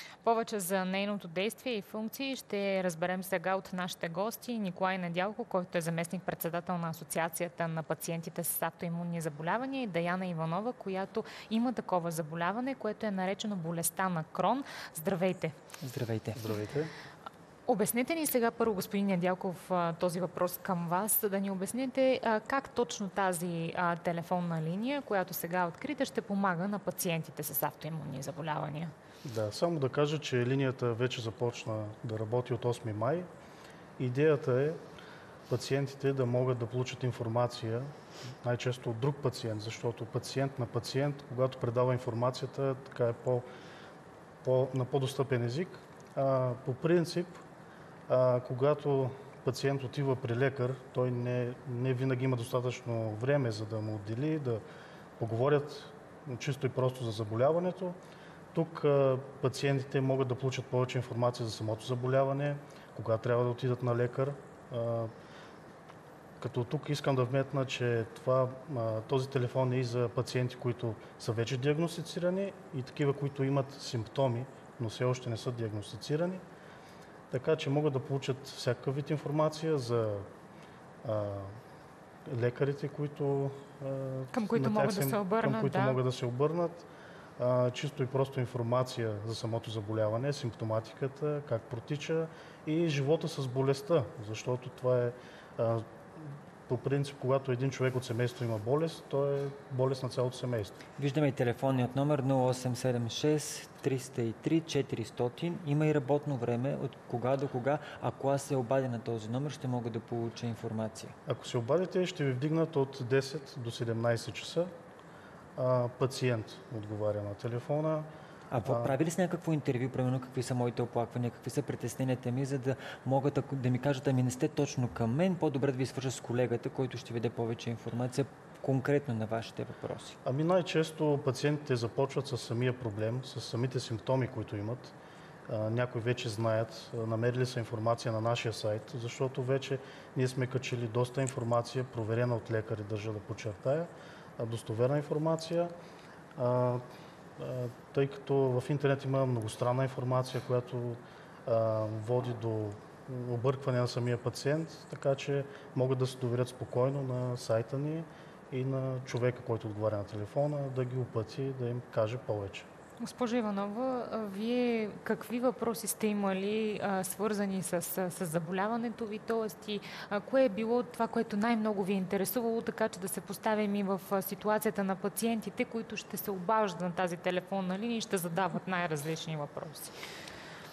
Повече за нейното действие и функции ще разберем сега от нашите гости Николай Недялко, който е заместник председател на Асоциацията на пациентите с автоимунни заболявания и Даяна Иванова, която има такова заболяване, което е наречено болестта на Крон. Здравейте! Здравейте! Здравейте! Обяснете ни сега първо, господин Недялков, този въпрос към вас, да ни обясните как точно тази телефонна линия, която сега е открита, ще помага на пациентите с автоимунни заболявания. Да, само да кажа, че линията вече започна да работи от 8 май. Идеята е пациентите да могат да получат информация най-често от друг пациент, защото пациент на пациент, когато предава информацията, така е по, по, на по-достъпен език. А, по принцип, когато пациент отива при лекар, той не, винаги има достатъчно време, за да му отдели, да поговорят чисто и просто за заболяването. Тук пациентите могат да получат повече информация за самото заболяване, кога трябва да отидат на лекар. Като тук искам да вметна, че това, този телефон е и за пациенти, които са вече диагностицирани и такива, които имат симптоми, но все още не са диагностицирани така че могат да получат всякакъв вид информация за а, лекарите, които, а, към които могат да се обърнат. Към които да. могат да се обърнат. А, чисто и просто информация за самото заболяване, симптоматиката, как протича и живота с болестта, защото това е а, по принцип, когато един човек от семейство има болест, то е болест на цялото семейство. Виждаме и телефонният номер 0876 303 400. Има и работно време от кога до кога. Ако аз се обадя на този номер, ще мога да получа информация. Ако се обадите, ще ви вдигнат от 10 до 17 часа. А, пациент отговаря на телефона. А, прави ли с някакво интервю, примерно какви са моите оплаквания, какви са притесненията ми, за да могат да ми кажат, ами не сте точно към мен, по-добре да ви свържа с колегата, който ще ви даде повече информация конкретно на вашите въпроси? Ами най-често пациентите започват с самия проблем, с самите симптоми, които имат. Някои вече знаят, намерили са информация на нашия сайт, защото вече ние сме качили доста информация, проверена от лекари, държа да подчертая, достоверна информация тъй като в интернет има многостранна информация, която води до объркване на самия пациент, така че могат да се доверят спокойно на сайта ни и на човека, който отговаря на телефона, да ги опъти, да им каже повече. Госпожа Иванова, вие какви въпроси сте имали а, свързани с, с, заболяването ви, т.е. кое е било това, което най-много ви е интересувало, така че да се поставим и в ситуацията на пациентите, които ще се обаждат на тази телефонна линия и ще задават най-различни въпроси?